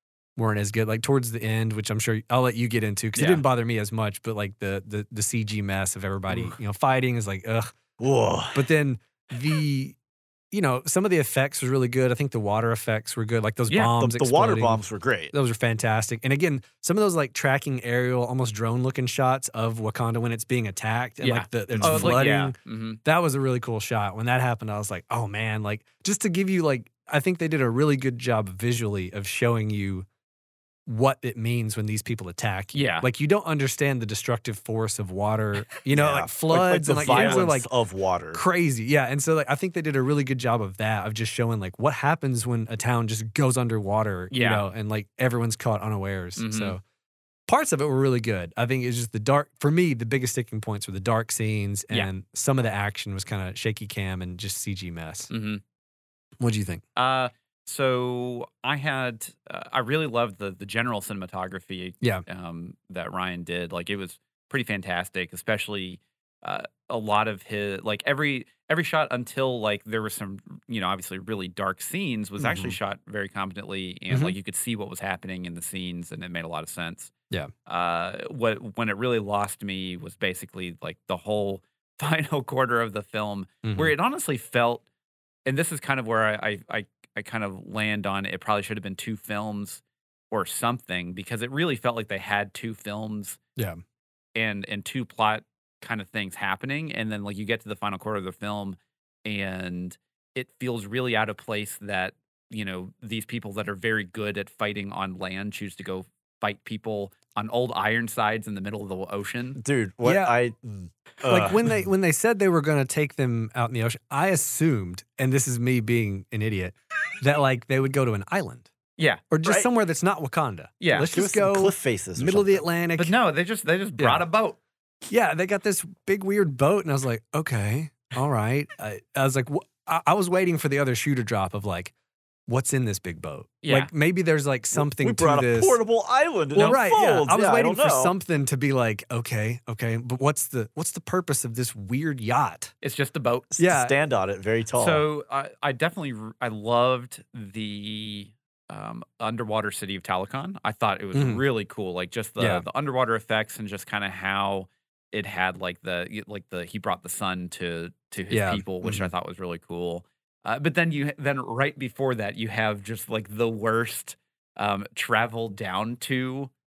weren't as good. Like towards the end, which I'm sure I'll let you get into because it Yeah. didn't bother me as much. But like the the the CG mess of everybody Oof. you know fighting is like ugh. Whoa. But then the you know some of the effects was really good. I think the water effects were good. Like those Yeah, the- bombs, The, the water exploding. bombs were great. Those are fantastic. And again, some of those like tracking aerial, almost drone looking shots of Wakanda when it's being attacked and Yeah. like the, it's Oh, flooding like, yeah. Mhm. that was a really cool shot. When that happened, I was like, oh man, like just to give you like I think they did a really good job visually of showing you what it means when these people attack. you. Yeah. Like you don't understand the destructive force of water, you know, Yeah. like floods the and like violence things are like of water. crazy. Yeah. And so like I think they did a really good job of that, of just showing like what happens when a town just goes underwater, you Yeah. know, and like everyone's caught unawares. Mhm. So parts of it were really good. I think it's just the dark for me, the biggest sticking points were the dark scenes and Yeah. some of the action was kind of shaky cam and just CG mess. Mhm. What do you think? Uh, So I had uh, I really loved the the general cinematography Yeah. um, that Ryan did. Like it was pretty fantastic, especially uh, a lot of his like every every shot until like there were some you know obviously really dark scenes was actually Mm-hmm. Mhm. shot very competently and Mhm. like you could see what was happening in the scenes and it made a lot of sense. Yeah. Uh, what when it really lost me was basically like the whole final quarter of the film Mhm. where it honestly felt and this is kind of where I, I i i kind of land on it probably should have been two films or something because it really felt like they had two films Yeah. and and two plot kind of things happening and then like you get to the final quarter of the film and it feels really out of place that you know these people that are very good at fighting on land choose to go fight people on old ironsides in the middle of the ocean Dude, what Yeah. I mm, like ugh. when they when they said they were going to take them out in the ocean i assumed and this is me being an idiot that like they would go to an island yeah or just Right. somewhere that's not wakanda Yeah. let's Give us just some go cliff faces. or middle of the something. atlantic but no they just they just brought Yeah. a boat yeah they got this big weird boat and i was like okay all right i, I was like wh- I, I was waiting for the other shoe to drop of like what's in this big boat Yeah. like maybe there's like something We brought to a this portable island. and well, it right. Yeah. folds. I was Yeah, waiting don't for know. something to be like, okay, okay, but what's the what's the purpose of this weird yacht? it's just a boat S- yeah. Stand on it very tall. So I, I definitely r- I loved the um, underwater city of Talakon. I thought it was Mm-hmm. Mhm. really cool, like just the, Yeah. the underwater effects and just kind of how it had like the y- like the he brought the sun to to his Yeah. people, which I Mm-hmm. thought was really cool. Uh, but then you then right before that you have just like the worst um, travel down to